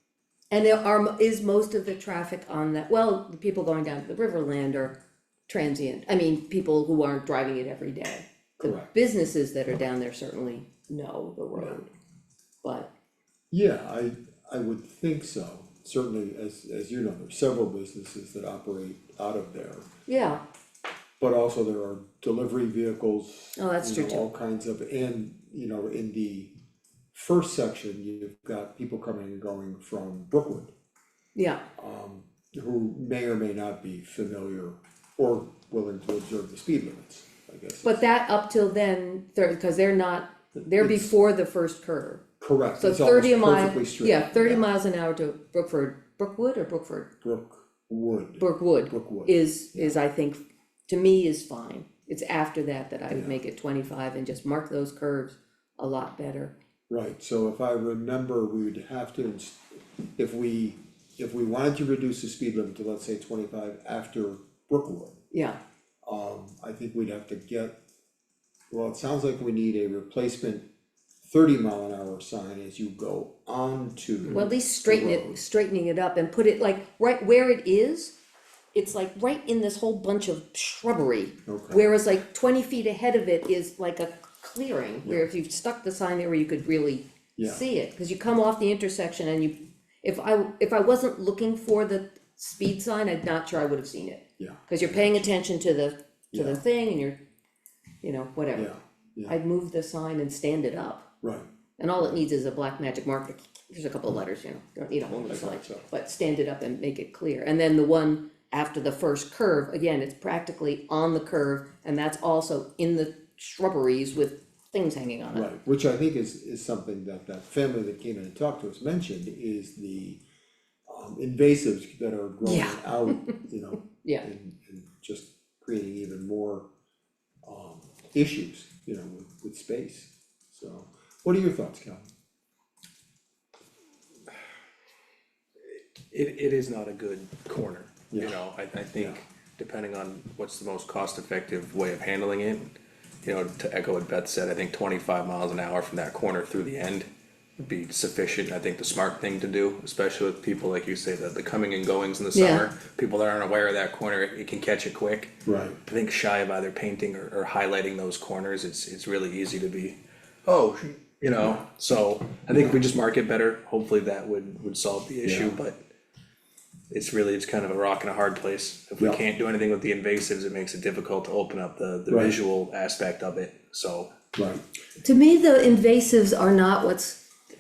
And there are, is most of the traffic on that, well, the people going down to the Riverland are transient, I mean, people who aren't driving it every day. The Correct. businesses that are down there certainly know the road, but, yeah, I, I would think so. Certainly, as, as you know, there's several businesses that operate out of there. yeah, But also there are delivery vehicles. Oh, that's you true know, too. All kinds of, and, you know, in the first section, you've got people coming and going from Brookwood. yeah, Um, who may or may not be familiar or willing to observe the speed limits, I guess. but that up till then, they cause they're not, they're It's- before the first curve. Correct, So it's thirty a almost mile, perfectly straight. yeah, thirty miles an hour to Brookford, Brookwood or Brookford, Brookwood, Brookwood. Brookwood. is, is I think, to me is fine. It's after that that I would make it twenty-five and just mark those curves a lot better. Right, so if I remember, we would have to, ins- if we, if we wanted to reduce the speed limit to, let's say, twenty-five after Brookwood, Yeah, um, I think we'd have to get, well, it sounds like we need a replacement thirty mile an hour sign as you go onto. well, at least straighten road. it, straightening it up and put it like right where it is. It's like right in this whole bunch of shrubbery. Okay. Whereas like twenty feet ahead of it is like a clearing, where if you stuck the sign there where you could really Yeah. see it, cause you come off the intersection and you. If I, if I wasn't looking for the speed sign, I'm not sure I would have seen it. Yeah, Cause you're paying attention to the, to the thing and you're, you know, yeah, whatever. yeah, I'd move the sign and stand it up, right, and all it needs is a black magic marker, there's a couple of letters, you know, you don't need a whole new sign. thought so. But stand it up and make it clear, and then the one after the first curve, again, it's practically on the curve, and that's also in the shrubberies with things hanging on it. right, which I think is, is something that that family that came in and talked to us mentioned, is the um, invasives that are growing Yeah. out, you know, Yeah, and and just creating even more um issues, you know, with with space. So, what are your thoughts, Calvin? it it is not a good corner, you Yeah. know, I I Yeah. think depending on what's the most cost effective way of handling it. You know, to echo what Beth said, I think twenty five miles an hour from that corner through the end would be sufficient, I think the smart thing to do, especially with people like you say, that the coming and goings in the Yeah. summer. People that aren't aware of that corner, it it can catch it quick. Right. I think shy of either painting or, or highlighting those corners, it's, it's really easy to be, oh, sh- you know, so I think if we just mark it better, hopefully that would, would solve the issue, Yeah. but it's really, it's kind of a rock and a hard place. If we Yeah. can't do anything with the invasives, it makes it difficult to open up the, the Right. visual aspect of it, so. Right, to me, the invasives are not what's,